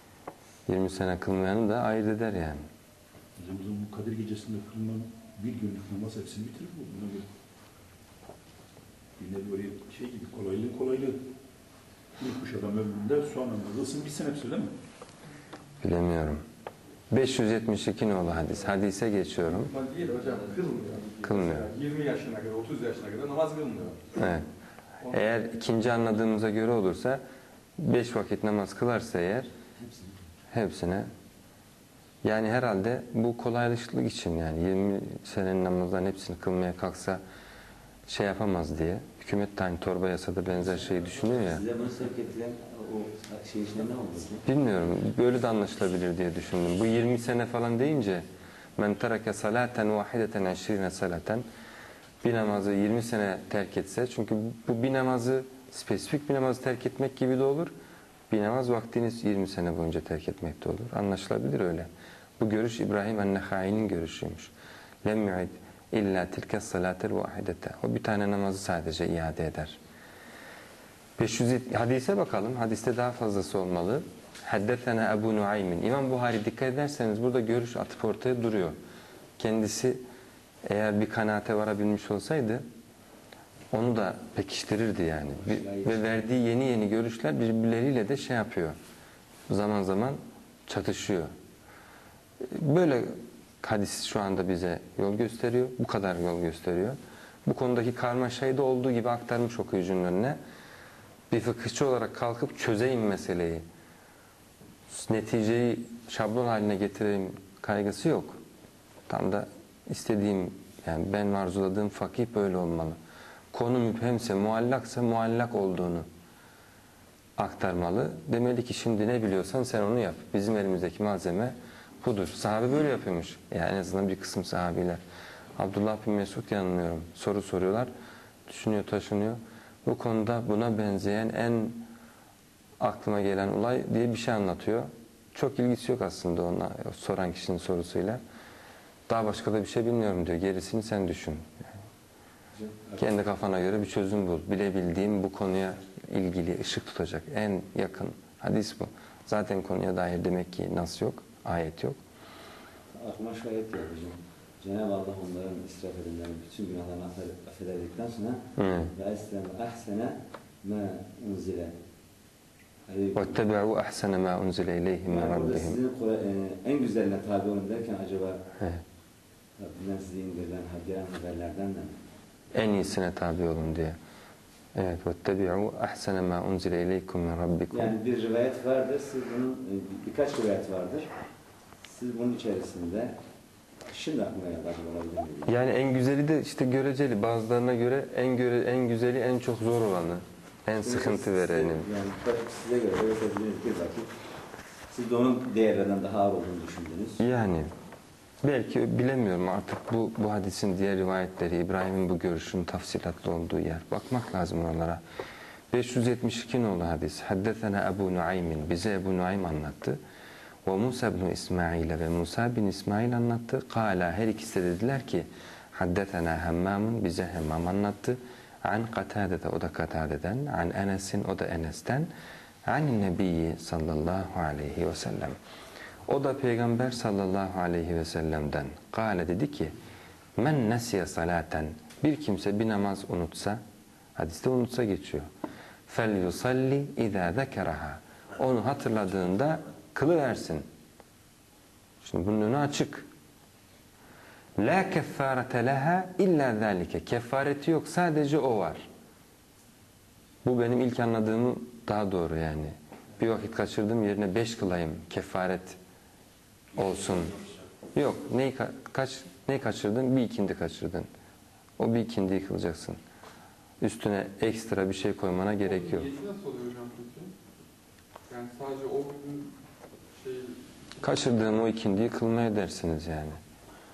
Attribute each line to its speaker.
Speaker 1: 20 sene kılmayanı da ayırt eder yani.
Speaker 2: Hocam bu Kadir gecesinde kılınan bir günlük namaz hepsini bitirir bu. Buna göre. Yine böyle şey gibi kolaylığı kolaylığı. Uykuş adam ömründe sonra namazısın bir sene hepsi değil mi?
Speaker 1: Bilemiyorum. 572 nolu hadis. Hadise geçiyorum.
Speaker 3: Ama değil hocam kılmıyor.
Speaker 1: Kılmıyor.
Speaker 3: Mesela 20 yaşına kadar, 30 yaşına kadar namaz kılmıyor.
Speaker 1: Evet. Eğer ikinci anladığımıza göre olursa 5 vakit namaz kılarsa eğer
Speaker 4: Hepsini.
Speaker 1: hepsine yani herhalde bu kolaylıklık için yani 20 senenin namazların hepsini kılmaya kalksa şey yapamaz diye. Hükümet de hani torba yasada benzer şeyi düşünüyor ya.
Speaker 4: Size bunu sevk ettiren şey ne oldu?
Speaker 1: Bilmiyorum. Böyle de anlaşılabilir diye düşündüm. Bu 20 sene falan deyince men tereke salaten vahideten eşrine salaten bir namazı 20 sene terk etse çünkü bu bir namazı spesifik bir namazı terk etmek gibi de olur. Bir namaz vaktini 20 sene boyunca terk etmekte olur. Anlaşılabilir öyle. Bu görüş İbrahim Ennehai'nin görüşüymüş. Lem yu'id illa tilke salatel vahidete. O bir tane namazı sadece iade eder. 507 hadise bakalım. Hadiste daha fazlası olmalı. Haddetena Ebu Nuaym'in. İmam Buhari dikkat ederseniz burada görüş atıp ortaya duruyor. Kendisi eğer bir kanaate varabilmiş olsaydı onu da pekiştirirdi yani. Ve- Ve verdiği yeni yeni görüşler birbirleriyle de şey yapıyor. Zaman zaman çatışıyor. Böyle hadis şu anda bize yol gösteriyor. Bu kadar yol gösteriyor. Bu konudaki karmaşayı da olduğu gibi aktarmış okuyucunun önüne. Bir fıkıhçı olarak kalkıp çözeyim meseleyi. Neticeyi şablon haline getireyim kaygısı yok. Tam da istediğim yani ben arzuladığım fakih böyle olmalı. Konu müphemse, muallaksa muallak olduğunu aktarmalı. Demeli ki şimdi ne biliyorsan sen onu yap. Bizim elimizdeki malzeme budur. Sahabe böyle yapıyormuş. Yani en azından bir kısım sahabiler. Abdullah bin Mesud yanılmıyorum. Soru soruyorlar. Düşünüyor, taşınıyor. Bu konuda buna benzeyen en aklıma gelen olay diye bir şey anlatıyor. Çok ilgisi yok aslında ona soran kişinin sorusuyla. Daha başka da bir şey bilmiyorum diyor. Gerisini sen düşün. Kendi kafana göre bir çözüm bul. Bilebildiğim bu konuya ilgili ışık tutacak en yakın hadis bu. Zaten konuya dair demek ki nas yok, ayet yok.
Speaker 4: Aklıma ayet geldi hocam. Cenab-ı Allah onların israf edenlerin bütün günahlarını affedildikten sonra ve esleme ahsene ma unzile Ve
Speaker 1: وَاتَّبَعُوا اَحْسَنَ مَا اُنْزِلَ
Speaker 4: اِلَيْهِمْ مَا
Speaker 1: رَبِّهِمْ
Speaker 4: En güzeline tabi olun derken acaba Rabbinden size indirilen gelen haberlerden de
Speaker 1: en iyisine tabi olun diye. Evet, وَاتَّبِعُوا اَحْسَنَ مَا اُنْزِلَ اِلَيْكُمْ مِنْ رَبِّكُمْ
Speaker 4: Yani bir rivayet vardır, siz bunun, e, birkaç rivayet vardır. Siz bunun içerisinde şimdi geldi acaba olabilir mi?
Speaker 1: Yani en güzeli de işte göreceli. Bazılarına göre en göre en güzeli en çok zor olanı. En sıkıntı
Speaker 4: Size-
Speaker 1: vereni.
Speaker 4: Yani tabii size göre öğretebiliriz bir vakit. Siz de onun değerlerden daha ağır olduğunu düşündünüz.
Speaker 1: Yani belki bilemiyorum artık bu bu hadisin diğer rivayetleri İbrahim'in bu görüşünün tafsilatlı olduğu yer. Bakmak lazım oralara. 572 nolu hadis. Haddetena Ebu Nuaym'in bize Ebu Nuaym anlattı. Ve Musa bin İsmail ve Musa bin İsmail anlattı. Kala her ikisi de dediler ki Haddetena Hemmamun bize Hemmam anlattı. An Katade'de o da Katade'den. An Enes'in o da Enes'ten. An Nebiyyi sallallahu aleyhi ve sellem. O da Peygamber sallallahu aleyhi ve sellem'den kâle dedi ki men nesiye salaten bir kimse bir namaz unutsa hadiste unutsa geçiyor fel yusalli izâ zekeraha onu hatırladığında kılıversin şimdi bunun önü açık la keffârete leha illa zâlike kefareti yok sadece o var bu benim ilk anladığımı daha doğru yani bir vakit kaçırdım yerine beş kılayım kefaret olsun. Yok. Neyi, ka- kaç, neyi kaçırdın? Bir ikindi kaçırdın. O bir ikindi yıkılacaksın. Üstüne ekstra bir şey koymana gerek yok.
Speaker 5: Yani sadece o
Speaker 1: Kaçırdığın o ikindiyi kılmaya dersiniz yani.